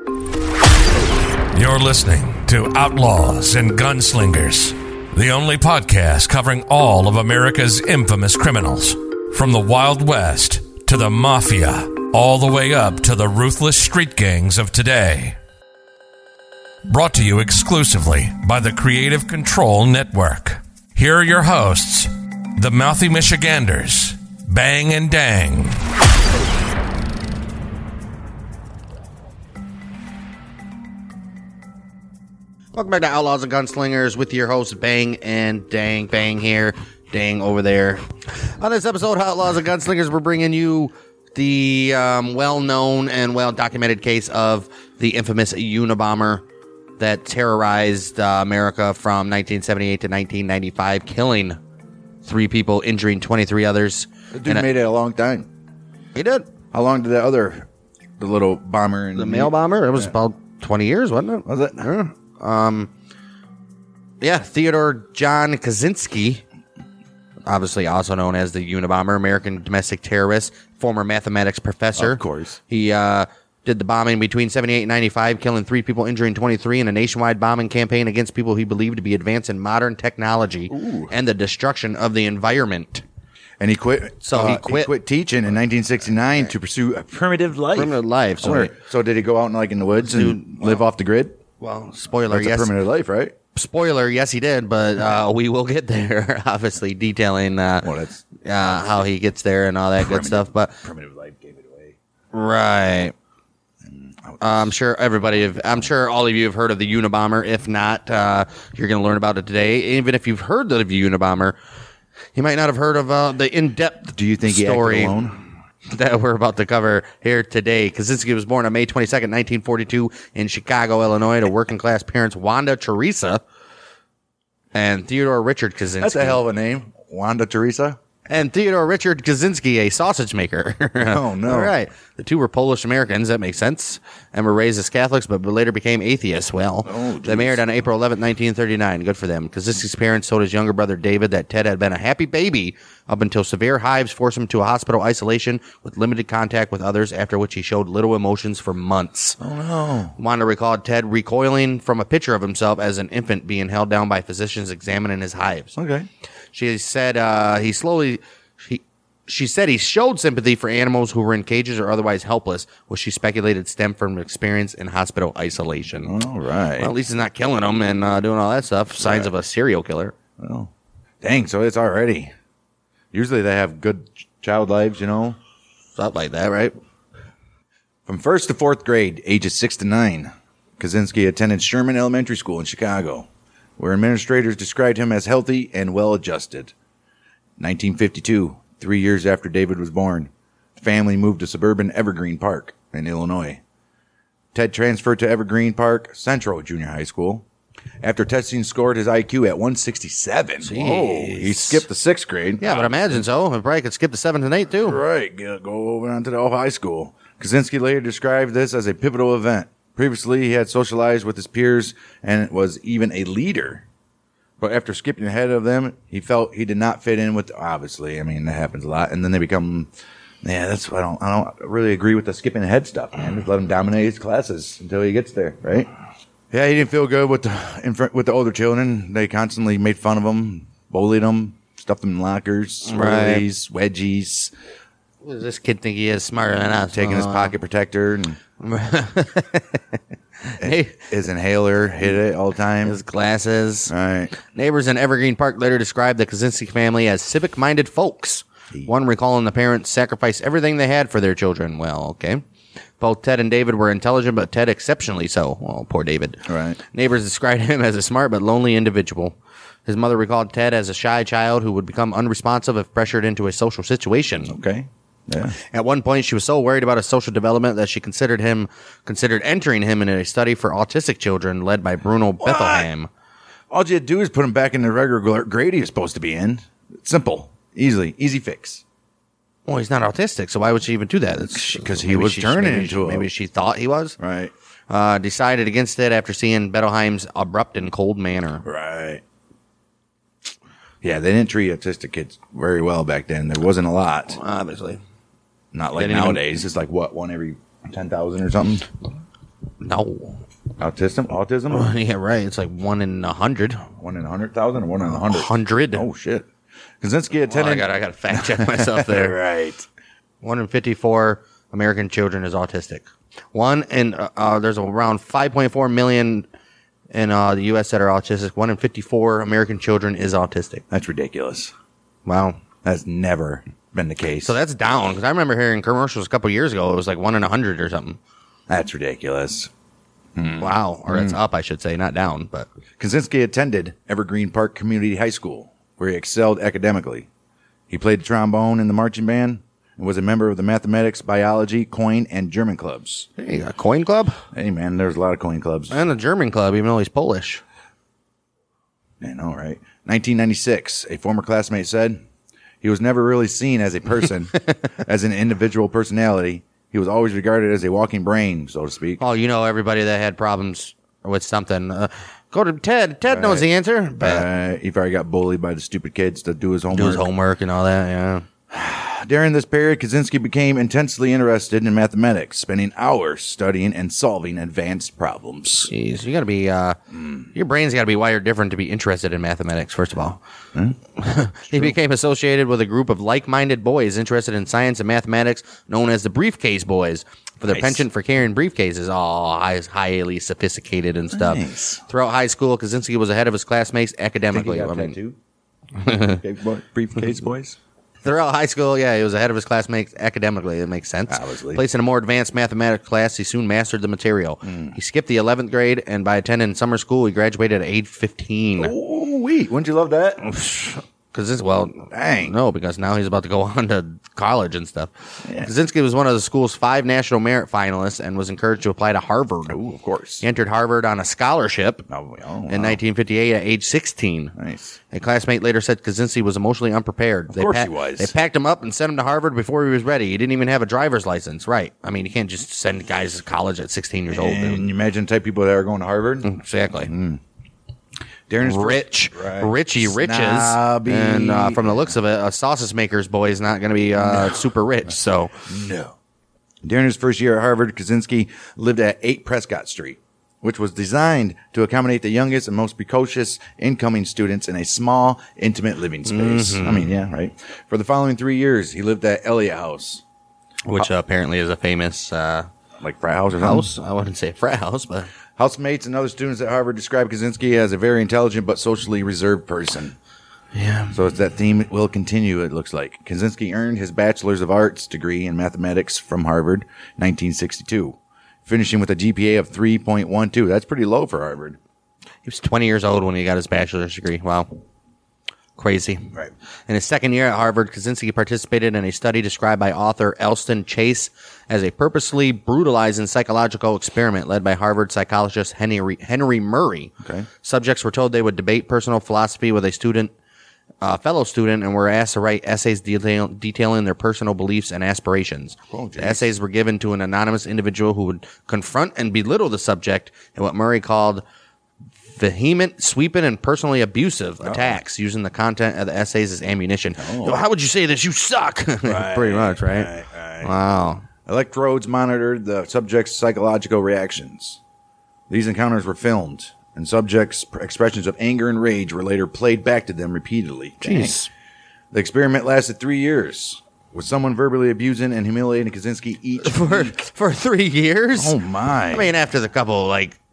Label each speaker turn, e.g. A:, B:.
A: You're listening to Outlaws and Gunslingers, the only podcast covering all of America's infamous criminals. From the Wild West to the Mafia, all the way up to the ruthless street gangs of today. Brought to you exclusively by the Creative Control Network. Here are your hosts, the Mouthy Michiganders, Bang and Dang.
B: Welcome back to Outlaws and Gunslingers with your hosts Bang and Dang. Bang here, Dang over there. On this episode, of Outlaws and Gunslingers, we're bringing you the um, well-known and well-documented case of the infamous Unabomber that terrorized uh, America from 1978 to 1995, killing three people, injuring 23 others.
C: That dude
B: And, uh,
C: made it a long time.
B: He did.
C: How long did that other, the little bomber and
B: The mail bomber. It was about 20 years, wasn't it?
C: Was it?
B: Yeah. Um, yeah, Theodore John Kaczynski, obviously also known as the Unabomber, American domestic terrorist, former mathematics professor.
C: Of course.
B: He uh, did the bombing between 78 and 95, killing three people, injuring 23, in a nationwide bombing campaign against people he believed to be advanced in modern technology and the destruction of the environment.
C: And he quit.
B: So he quit.
C: teaching in 1969 to pursue a primitive life.
B: Primitive life,
C: I
B: so-
C: wonder- So, did he go out in like in the woods and live off the grid?
B: Well, spoiler,
C: That's
B: yes.
C: a primitive life, right?
B: spoiler, yes, he did, but uh, we will get there, obviously, detailing uh,
C: Well, that's-
B: uh, how he gets there and all that good stuff. But
C: Primitive life gave it away.
B: right,
C: Mm,
B: I'm sure everybody, have, I'm sure all of you have heard of the Unabomber. If not, uh, you're going to learn about it today. Even if you've heard of the Unabomber, you might not have heard of uh, the in-depth.
C: Do you think he
B: story?
C: acted alone?
B: that we're about to cover here today. Kaczynski was born on May 22nd, 1942, in Chicago, Illinois, to working class parents Wanda Teresa and Theodore Richard Kaczynski.
C: That's a hell of a name, Wanda Teresa.
B: And Theodore Richard Kaczynski, a sausage maker.
C: Oh, no.
B: All right. The two were Polish Americans. That makes sense. And were raised as Catholics, but later became atheists. Well, they married on April 11, 1939. Good for them. Kaczynski's parents told his younger brother David that Ted had been a happy baby up until severe hives forced him to a hospital isolation with limited contact with others, after which he showed little emotions for months. Oh, no. Wanda recalled Ted recoiling from a picture of himself as an infant being held down by physicians examining his hives.
C: Okay.
B: She said uh, he slowly he. She said he showed sympathy for animals who were in cages or otherwise helpless, which she speculated stemmed from experience in hospital isolation.
C: All right.
B: Well, at least he's not killing them and uh, doing all that stuff. Signs of a serial killer.
C: Dang, so it's already. Usually they have good ch- child lives, you know,
B: Stuff like that, right?
C: From first to fourth grade, ages six to nine, Kaczynski attended Sherman Elementary School in Chicago, where administrators described him as healthy and well adjusted. 1952, three years after David was born, the family moved to suburban Evergreen Park in Illinois. Ted transferred to Evergreen Park Central Junior High School. After testing scored his IQ at 167. Whoa, he skipped the sixth grade.
B: Yeah, but imagine so. I probably could skip the seventh and eighth too.
C: Right, go go over on to the high school. Kaczynski later described this as a pivotal event. Previously, he had socialized with his peers and was even a leader. But after skipping ahead of them, he felt he did not fit in with. Obviously, I mean that happens a lot, and then they become. Yeah, that's why I don't. I don't really agree with the skipping ahead stuff, man. Just let him dominate his classes until he gets there, right? Yeah, he didn't feel good with the in front, with the older children. They constantly made fun of him, bullied him, stuffed him in lockers,
B: Right.
C: squirrelies, wedgies
B: What does this kid think he is smarter than us?
C: taking his
B: Uh,
C: pocket protector and
B: hey,
C: his inhaler, hit it all the time.
B: his glasses.
C: all right.
B: Neighbors in Evergreen Park later described the Kaczynski family as civic minded folks. One recalling the parents sacrificed everything they had for their children. Well, okay. Both Ted and David were intelligent, but Ted exceptionally so. Well, poor David.
C: Right.
B: Neighbors described him as a smart but lonely individual. His mother recalled Ted as a shy child who would become unresponsive if pressured into a social situation.
C: Okay. Yeah.
B: At one point, she was so worried about his social development that she considered him considered entering him in a study for autistic children led by Bruno Bethlehem.
C: All you had to do is put him back in the regular grade he was supposed to be in. Simple, easily, easy fix.
B: Well, he's not autistic, so why would she even do that? That's-
C: 'Cause he
B: maybe
C: was turning
B: maybe
C: into a-
B: Maybe she thought he was.
C: Right.
B: Uh, decided against it after seeing Bettelheim's abrupt and cold manner.
C: Right. Yeah, they didn't treat autistic kids very well back then. There wasn't a lot.
B: Obviously.
C: Not
B: They
C: like
B: didn't even-
C: nowadays. It's like what one every ten thousand or something.
B: No.
C: Autism, autism,
B: Oh, Yeah, right. It's like one in a hundred.
C: one in a hundred thousand or one in a hundred.
B: Hundred.
C: Oh shit. Kaczynski
B: Well, I
C: attended.
B: got I got to fact check myself there.
C: right.
B: One in fifty-four American children is autistic. One in uh, uh, there's around five point four million in uh, the U.S. that are autistic. One in fifty-four American children is autistic.
C: That's ridiculous.
B: Wow.
C: That's never been the case.
B: So that's down because I remember hearing commercials a couple years ago. It was like one in a hundred or something.
C: that's ridiculous.
B: Wow, or it's up, I should say, not down. But
C: Kaczynski attended Evergreen Park Community High School, where he excelled academically. He played the trombone in the marching band and was a member of the mathematics, biology, coin, and German clubs.
B: hey, a coin club
C: Hey, man, there's a lot of coin clubs.
B: and a German club, even though he's Polish.
C: Man, all right. 1996, a former classmate said, he was never really seen as a person, as an individual personality. He was always regarded as a walking brain, so to speak.
B: Oh, you know everybody that had problems with something. Uh, go to Ted. Ted knows the answer. But
C: Uh, he probably got bullied by the stupid kids to do his homework.
B: do his homework and all that. Yeah.
C: During this period, Kaczynski became intensely interested in mathematics, spending hours studying and solving advanced problems.
B: Jeez, you got to be. Uh, Your brain's got to be wired different to be interested in mathematics. First of all,
C: Hmm?
B: he became associated with a group of like-minded boys interested in science and mathematics, known as the Briefcase Boys, for their
C: Nice.
B: penchant for carrying briefcases, all high, highly sophisticated and stuff.
C: Nice.
B: Throughout high school, Kaczynski was ahead of his classmates academically. I mean,
C: briefcase boys.
B: Throughout high school, yeah, he was ahead of his classmates academically. That makes sense.
C: Obviously.
B: Placed in a more advanced mathematics class, he soon mastered the material.
C: Hmm.
B: He skipped the 11th grade, and by attending summer school, he graduated at age 15.
C: Oh wait, wouldn't you love that? Oh,
B: Because this, well,
C: Dang.
B: no, because now he's about to go on to college and stuff.
C: Yeah.
B: Kaczynski was one of the school's five national merit finalists and was encouraged to apply to Harvard.
C: Ooh, of course.
B: He entered Harvard on a scholarship
C: Oh, oh,
B: in
C: wow.
B: 1958 at age 16.
C: Nice.
B: A classmate later said Kaczynski was emotionally unprepared. Of they
C: course he was.
B: They packed him up and sent him to Harvard before he was ready. He didn't even have a driver's license. Right. I mean, you can't just send guys to college at 16 years old.
C: And you imagine the type of people that are going to Harvard?
B: Exactly.
C: Darren is
B: Mm-hmm. Rich,
C: Right.
B: Richie Riches,
C: Snobby.
B: and uh, from the looks of it, a sausage maker's boy is not going to be uh, super rich. So
C: No. During his first year at Harvard, Kaczynski lived at 8 Prescott Street, which was designed to accommodate the youngest and most precocious incoming students in a small, intimate living space. I mean, yeah, right. For the following three years, he lived at Elliott House,
B: which uh, apparently is a famous uh,
C: like frat house or something.
B: house. I wouldn't say frat house, but
C: Housemates and other students at Harvard describe Kaczynski as a very intelligent but socially reserved person.
B: yeah,
C: So it's that theme will continue, it looks like. Kaczynski earned his Bachelor's of Arts degree in mathematics from Harvard, 1962, finishing with a GPA of 3.12. That's pretty low for Harvard.
B: he was 20 years old when he got his bachelor's degree. Wow, crazy.
C: Right.
B: In his second year at Harvard, Kaczynski participated in a study described by author Elston Chase as a purposely brutalizing psychological experiment led by Harvard psychologist Henry, Henry Murray.
C: Okay.
B: Subjects were told they would debate personal philosophy with a student, uh, fellow student, and were asked to write essays detail, detailing their personal beliefs and aspirations.
C: Oh,
B: the essays were given to an anonymous individual who would confront and belittle the subject in what Murray called vehement, sweeping, and personally abusive attacks using the content of the essays as ammunition.
C: Oh.
B: Yo, how would you say this? You suck. Pretty much, right? Wow.
C: Electrodes monitored the subject's psychological reactions. These encounters were filmed, and subjects' expressions of anger and rage were later played back to them repeatedly. Dang. The experiment lasted three years. with someone verbally abusing and humiliating Kaczynski each
B: for
C: week.
B: for three years.
C: Oh my!
B: I mean, after the couple like